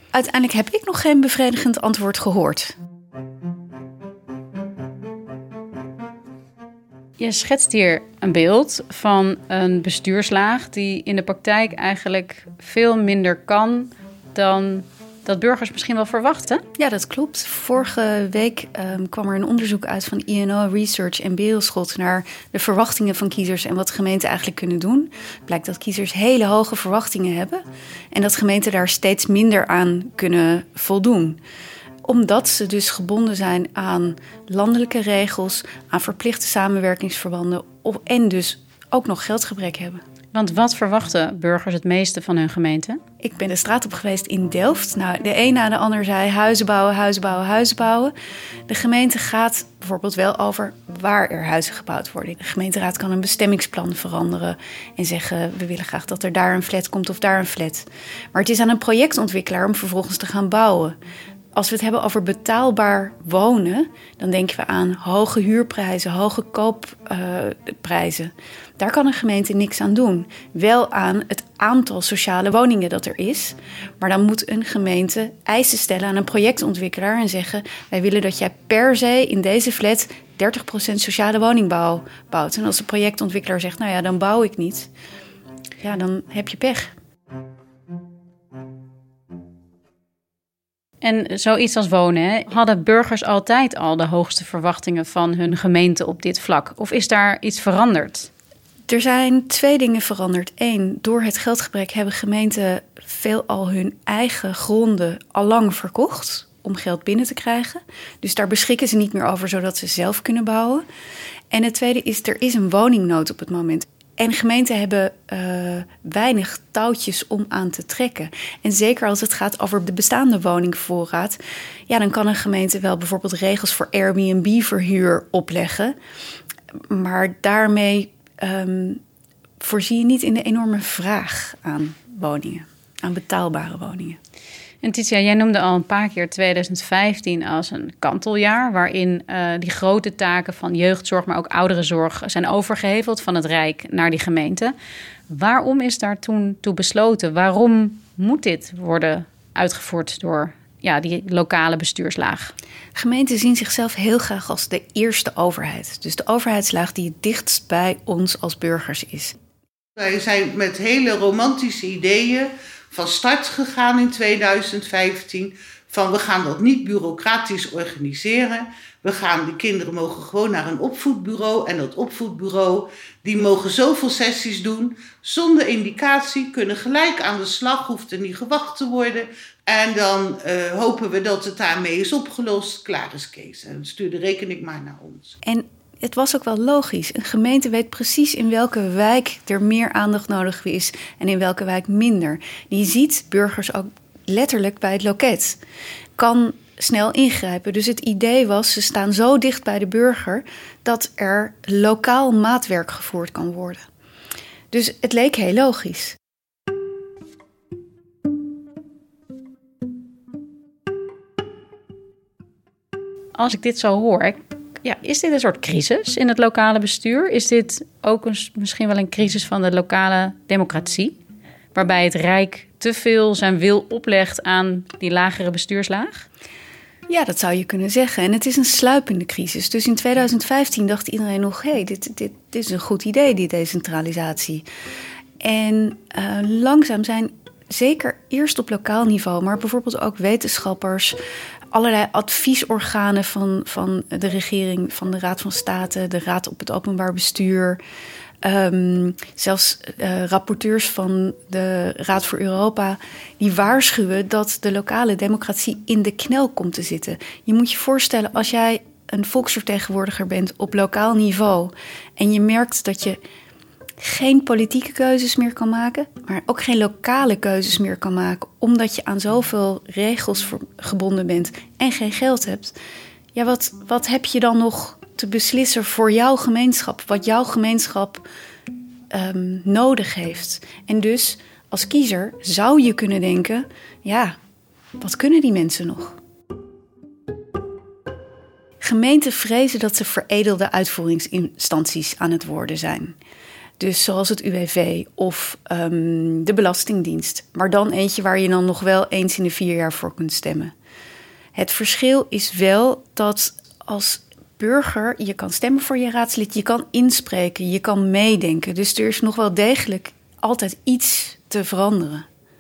Uiteindelijk heb ik nog geen bevredigend antwoord gehoord. Je schetst hier een beeld van een bestuurslaag die in de praktijk eigenlijk veel minder kan dan dat burgers misschien wel verwachten. Ja, dat klopt. Vorige week um, kwam er een onderzoek uit van INO Research en Beelschot naar de verwachtingen van kiezers en wat gemeenten eigenlijk kunnen doen. Blijkt dat kiezers hele hoge verwachtingen hebben en dat gemeenten daar steeds minder aan kunnen voldoen omdat ze dus gebonden zijn aan landelijke regels, aan verplichte samenwerkingsverbanden en dus ook nog geldgebrek hebben. Want wat verwachten burgers het meeste van hun gemeente? Ik ben de straat op geweest in Delft. Nou, de een na de ander zei huizen bouwen, huizen bouwen, huizen bouwen. De gemeente gaat bijvoorbeeld wel over waar er huizen gebouwd worden. De gemeenteraad kan een bestemmingsplan veranderen en zeggen: we willen graag dat er daar een flat komt of daar een flat. Maar het is aan een projectontwikkelaar om vervolgens te gaan bouwen. Als we het hebben over betaalbaar wonen, dan denken we aan hoge huurprijzen, hoge koopprijzen. Daar kan een gemeente niks aan doen. Wel aan het aantal sociale woningen dat er is. Maar dan moet een gemeente eisen stellen aan een projectontwikkelaar en zeggen: Wij willen dat jij per se in deze flat 30% sociale woningbouw bouwt. En als de projectontwikkelaar zegt: Nou ja, dan bouw ik niet. Ja, dan heb je pech. En zoiets als wonen, hadden burgers altijd al de hoogste verwachtingen van hun gemeente op dit vlak? Of is daar iets veranderd? Er zijn twee dingen veranderd. Eén, door het geldgebrek hebben gemeenten veelal hun eigen gronden al lang verkocht om geld binnen te krijgen. Dus daar beschikken ze niet meer over, zodat ze zelf kunnen bouwen. En het tweede is, er is een woningnood op het moment. En gemeenten hebben uh, weinig touwtjes om aan te trekken. En zeker als het gaat over de bestaande woningvoorraad, ja, dan kan een gemeente wel bijvoorbeeld regels voor Airbnb-verhuur opleggen. Maar daarmee um, voorzie je niet in de enorme vraag aan woningen, aan betaalbare woningen. En Titia, jij noemde al een paar keer 2015 als een kanteljaar, waarin uh, die grote taken van jeugdzorg, maar ook ouderenzorg zijn overgeheveld van het Rijk naar die gemeente. Waarom is daar toen toe besloten? Waarom moet dit worden uitgevoerd door ja, die lokale bestuurslaag? Gemeenten zien zichzelf heel graag als de eerste overheid. Dus de overheidslaag die het dichtst bij ons als burgers is. Wij zijn met hele romantische ideeën van start gegaan in 2015. Van we gaan dat niet bureaucratisch organiseren. We gaan, die kinderen mogen gewoon naar een opvoedbureau. En dat opvoedbureau, die mogen zoveel sessies doen. Zonder indicatie, kunnen gelijk aan de slag, hoeft er niet gewacht te worden. En dan uh, hopen we dat het daarmee is opgelost. Klaar is Kees. En stuur de rekening maar naar ons. En het was ook wel logisch. Een gemeente weet precies in welke wijk er meer aandacht nodig is en in welke wijk minder. Die ziet burgers ook letterlijk bij het loket. Kan snel ingrijpen. Dus het idee was, ze staan zo dicht bij de burger dat er lokaal maatwerk gevoerd kan worden. Dus het leek heel logisch. Als ik dit zo hoor, ja, is dit een soort crisis in het lokale bestuur? Is dit ook een, misschien wel een crisis van de lokale democratie? Waarbij het Rijk te veel zijn wil oplegt aan die lagere bestuurslaag? Ja, dat zou je kunnen zeggen. En het is een sluipende crisis. Dus in 2015 dacht iedereen nog: hé, hey, dit, dit, dit is een goed idee, die decentralisatie. En uh, langzaam zijn zeker eerst op lokaal niveau, maar bijvoorbeeld ook wetenschappers, allerlei adviesorganen van, van de regering, van de Raad van State, de Raad op het Openbaar Bestuur. Um, zelfs uh, rapporteurs van de Raad voor Europa, die waarschuwen dat de lokale democratie in de knel komt te zitten. Je moet je voorstellen, als jij een volksvertegenwoordiger bent op lokaal niveau en je merkt dat je geen politieke keuzes meer kan maken, maar ook geen lokale keuzes meer kan maken, omdat je aan zoveel regels gebonden bent en geen geld hebt. Ja, wat, wat heb je dan nog te beslissen voor jouw gemeenschap, wat jouw gemeenschap um, nodig heeft? En dus als kiezer zou je kunnen denken: ja, wat kunnen die mensen nog? Gemeenten vrezen dat ze veredelde uitvoeringsinstanties aan het worden zijn. Dus zoals het UWV of um, de Belastingdienst. Maar dan eentje waar je dan nog wel eens in de vier jaar voor kunt stemmen. Het verschil is wel dat als burger je kan stemmen voor je raadslid, je kan inspreken, je kan meedenken. Dus er is nog wel degelijk altijd iets te veranderen.